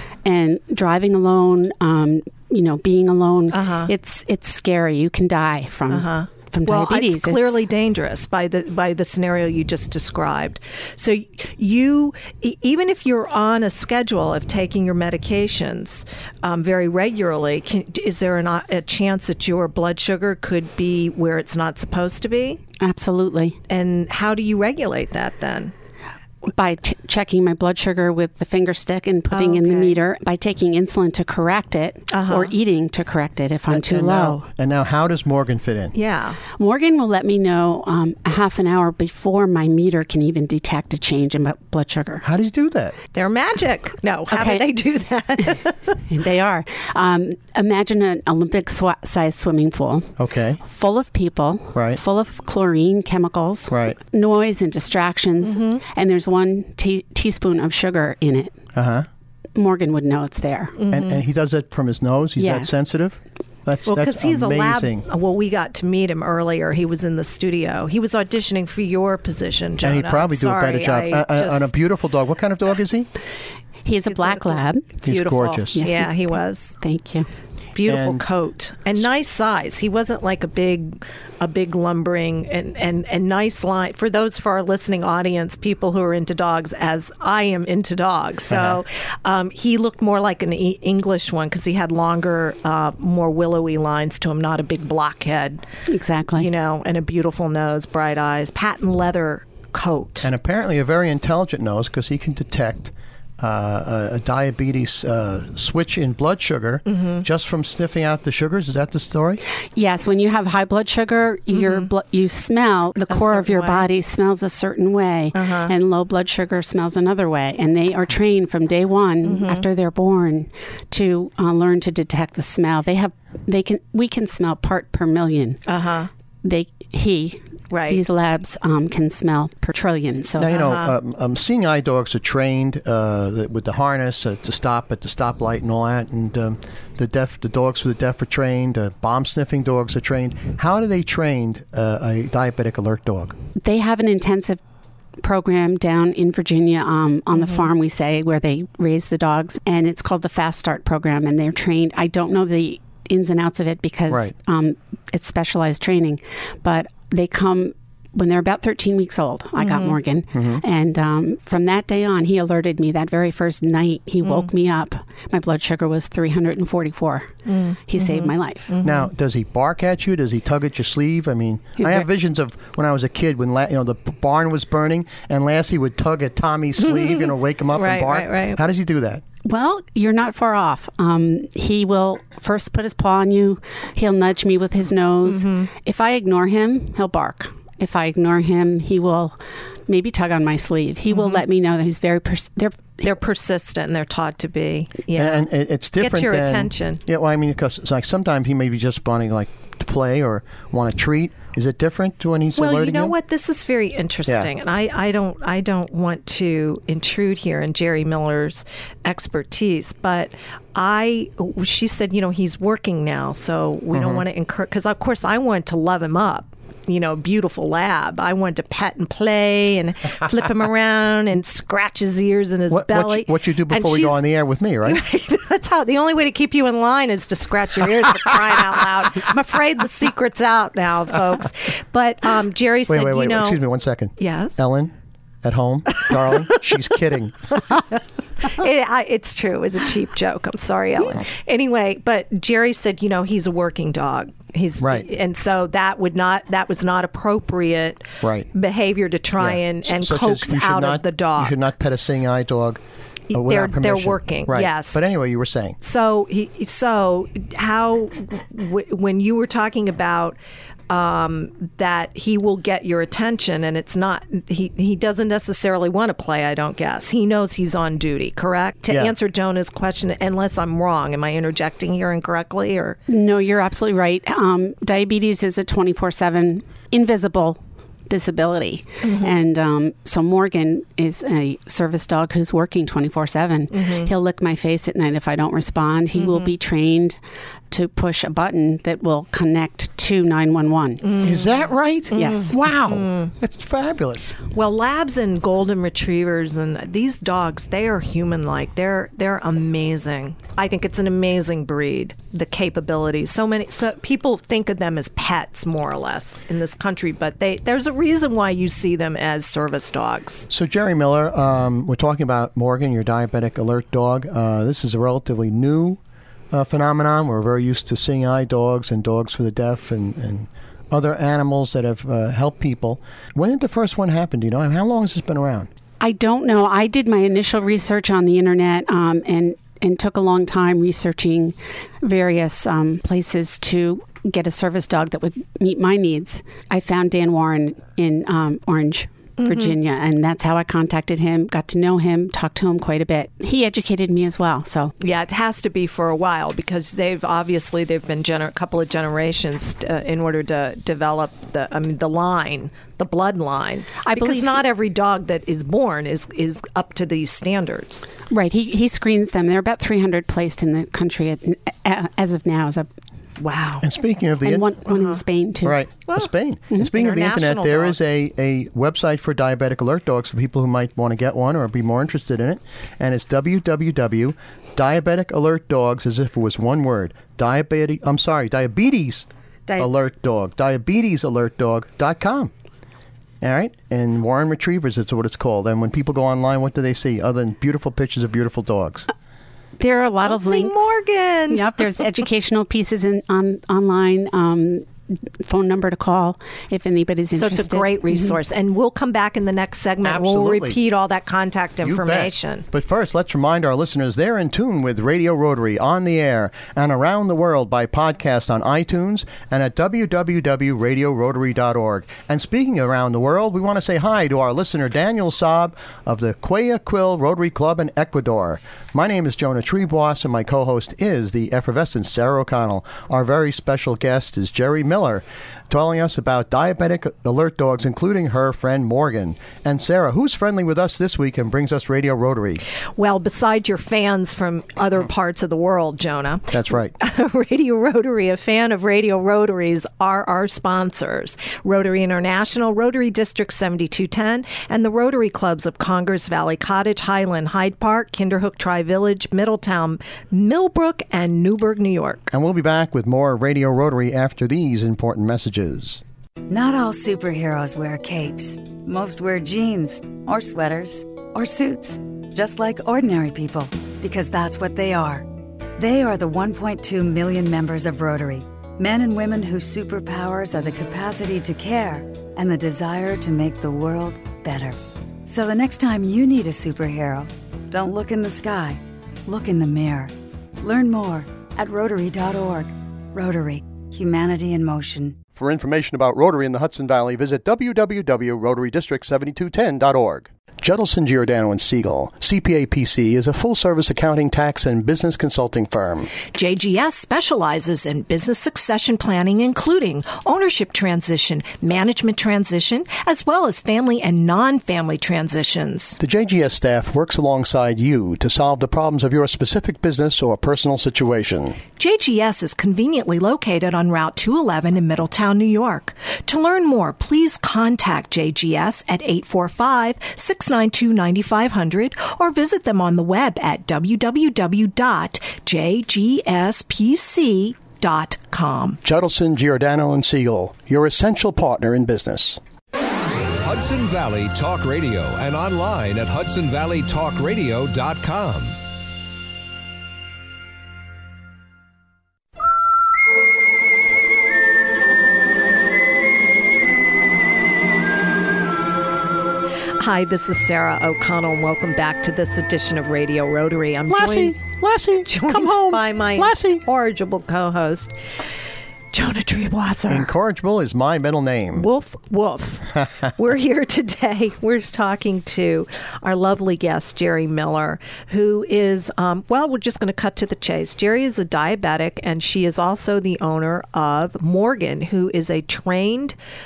and driving alone. Um, you know, being alone. Uh-huh. It's it's scary. You can die from from well, diabetes. it's clearly dangerous by the by the scenario you just described. So you, e- even if you're on a schedule of taking your medications um, very regularly, can, is there an, o- a chance that your blood sugar could be where it's not supposed to be? absolutely. And how do you regulate that then? by t- checking my blood sugar with the finger stick and putting in the Okay. Uh-huh. meter, by taking insulin to correct it, or eating to correct it if I'm too and low. Now, and now, how does Morgan fit in? Yeah. Morgan will let me know um, a half an hour before my meter can even detect a change in my blood sugar. How does he do that? They're magic. No, how Okay. do they do that? And they are. Um, imagine an Olympic sw- sized swimming pool. Okay. Full of people, Right. full of chlorine chemicals, Right. noise and distractions, and there's one tea teaspoon of sugar in it. Uh huh. Morgan would know it's there. And, and he does it from his nose. He's that Yes. sensitive. That's Mm-hmm. Well, that's because he's amazing. a lab. Well, we got to meet him earlier. He was in the studio. He was auditioning for your position, Jonah. and he'd probably do a better Sorry, job I Uh, uh, on a just- beautiful dog. What kind of dog is he? He's a black lab. He's beautiful. gorgeous. Yes, yeah, he- he was Thank you. beautiful And- coat and nice size. He wasn't like a big, a big lumbering and and and nice line for those for our listening audience, people who are into dogs, as I am into dogs. So Uh-huh. um, he looked more like an e- English one because he had longer, uh, more willowy lines to him, not a big blockhead. Exactly. you know, and a beautiful nose, bright eyes, patent leather coat. And apparently a very intelligent nose because he can detect uh, a, a diabetes uh, switch in blood sugar Mm-hmm. just from sniffing out the sugars. Is that the story? Yes, when you have high blood sugar, your blo- you smell the core of Mm-hmm. certain your way. Uh-huh. body smells a certain way, and low blood sugar smells another way. And they are trained from day one Mm-hmm. after they're born to uh, learn to detect the smell. They have they can we can smell part per 1000000 Uh huh. They he Right. these labs um, can smell per trillion. So Now, you know, Uh-huh. um, um, seeing eye dogs are trained uh, th- with the harness uh, to stop at the stoplight and all that, and um, the deaf, the dogs for the deaf are trained. Uh, bomb sniffing dogs are trained. How do they train uh, a diabetic alert dog? they have an intensive program down in Virginia um, on the farm, we say, where they raise the dogs, and it's called the Fast Start program, and they're trained. I don't know the ins and outs of it because Right. um, it's specialized training, but they come. When they're about 13 weeks old, I got Morgan. And um, from that day on, he alerted me that very first night. He woke me up. My blood sugar was 344. He saved my life. Mm-hmm. Now, does he bark at you? Does he tug at your sleeve? I mean, I have visions of when I was a kid when La- you know the b- barn was burning and Lassie would tug at Tommy's sleeve, you know, wake him up Right, and bark. right, right. How does he do that? Well, you're not far off. Um, he will first put his paw on you. He'll nudge me with his nose. If I ignore him, he'll bark. If I ignore him, he will maybe tug on my sleeve. He will let me know that he's very. Pers- they're, They're persistent and they're taught to be. Yeah. And, and it- it's different. your than- attention. Yeah, well, I mean, because it's like sometimes he may be just wanting like to play or want a treat. Is it different to when he's well, you alerting know what? This is very interesting, and I, I don't I don't want to intrude here in Jerry Miller's expertise, but I she said you know he's working now, so we Mm-hmm. don't want to incur because of course I wanted to love him up. You know, beautiful lab. I wanted to pet and play and flip him around and scratch his ears and his What, what, belly. you, what you do And before we go she's- on the air with me, right? That's how the only way to keep you in line is to scratch your ears for crying out loud. I'm afraid the secret's out now, folks. But um, Jerry Wait, said, wait, you wait, wait. know, Excuse me one second. Yes? Ellen, at home, darling, she's kidding. it, I, it's true. It was a cheap joke. I'm sorry, Ellen. Anyway, but Jerry said, you know, he's a working dog. He's Right. and so that would not that was not appropriate Right. behavior to try Yeah. and S- and such as coax you should out not- of the You dog. should not pet a seeing eye dog. Uh, without They're- they're permission. working, Right. yes. But anyway, you were saying. So he, so how w- when you were talking about um, that he will get your attention and it's not he he doesn't necessarily want to play. I don't guess he knows he's on duty. Correct to Yeah. answer Jonah's question. Unless I'm wrong, am I interjecting here incorrectly or no, you're absolutely right. Um, diabetes is a 24 7 invisible disability. And um, so Morgan is a service dog who's working 24 7. He'll lick my face at night if I don't respond. He will be trained to push a button that will connect to 911. Mm. Is that right? Yes. Wow. That's fabulous. Well, labs and golden retrievers and these dogs, they are human like. They're they're amazing. I think it's an amazing breed. The capabilities. So many so people think of them as pets more or less in this country, but they there's a reason why you see them as service dogs. So, Jerry Miller, um, we're talking about Morgan, your diabetic alert dog. Uh, this is a relatively new uh, phenomenon. We're very used to seeing eye dogs and dogs for the deaf and, and other animals that have uh, helped people. When did the first one happen? Do you know? And how long has this been around? I don't know. I did my initial research on the internet um, and and took a long time researching various um, places to get a service dog that would meet my needs. I found Dan Warren in um, Orange. Virginia, and that's how I contacted him, got to know him, talked to him quite a bit. He educated me as well. So, Yeah, it has to be for a while because they've obviously they've been gener- a couple of generations uh, in order to develop the I mean the line, the bloodline. I because believe- not every dog that is born is is up to these standards. right, he, he screens them. There are about 300 placed in the country at, a- as of now, as a, Wow. And speaking of the and in- one, one in Spain, too. Right. Well, mm-hmm. Spain. And speaking of the internet, international there dog. is a, a website for diabetic alert dogs for people who might want to get one or be more interested in it. And it's www. Diabetic alert dogs, as if it was one word. Diabetic, I'm sorry, diabetes Di- alert dog. Diabetesalertdog.com. All right. And Warren Retrievers, it's what it's called. And when people go online, what do they see other than beautiful pictures of beautiful dogs? There are a lot of See links. Morgan. Yep, there's educational pieces in on online. Um, phone number to call if anybody's So interested. it's a great resource. And we'll come back in the next segment. We'll Mm-hmm. Absolutely. repeat all that contact You bet. information. But first, let's remind our listeners they're in tune with Radio Rotary on the air and around the world by podcast on iTunes and at www.radiorotary.org. And speaking around the world, we want to say hi to our listener Daniel Saab of the Guayaquil Rotary Club in Ecuador. My name is Jonah Treeboss, and my co host is the effervescent Sarah O'Connell. Our very special guest is Jerry Miller, telling us about diabetic alert dogs, including her friend Morgan. And Sarah, who's friendly with us this week and brings us Radio Rotary? Well, besides your fans from Mm-hmm. other parts of the world, Jonah, That's right. Radio Rotary, a fan of Radio Rotaries, are our sponsors Rotary International, Rotary District 7210, and the Rotary Clubs of Congress Valley Cottage, Highland, Hyde Park, Kinderhook Tri Village, Middletown, Millbrook, and Newburgh, New York. and we'll be back with more Radio Rotary after these important messages. Not all superheroes wear capes. Most wear jeans, or sweaters, or suits, just like ordinary people, because that's what they are. They are the 1.2 million members of Rotary, men and women whose superpowers are the capacity to care and the desire to make the world better. So the next time you need a superhero, don't look in the sky, look in the mirror. Learn more at Rotary.org. Rotary, humanity in motion. For information about Rotary in the Hudson Valley, visit www.rotarydistrict7210.org. Juddelson Giordano and Siegel, CPA PC, is a full service accounting, tax, and business consulting firm. JGS specializes in business succession planning, including ownership transition, management transition, as well as family and non family transitions. The JGS staff works alongside you to solve the problems of your specific business or personal situation. JGS is conveniently located on Route 211 in Middletown, New York. To learn more, please contact JGS at 845 692 9500 or visit them on the web at www.jgspc.com. Juddelson Giordano and Siegel, your essential partner in business. Hudson Valley Talk Radio and online at hudsonvalleytalkradio.com. Hi, this is Sarah O'Connell, and welcome back to this edition of Radio Rotary. I'm Lassie, joined, Lassie, joined come home. by my Lassie. incorrigible co-host, Jonah Treewasser. Incorrigible is my middle name. Wolf, Wolf. We're here today. We're talking to our lovely guest, Jerry Miller, who is, um, well, we're just going to cut to the chase. Jerry is a diabetic, and she is also the owner of Morgan, who is a trained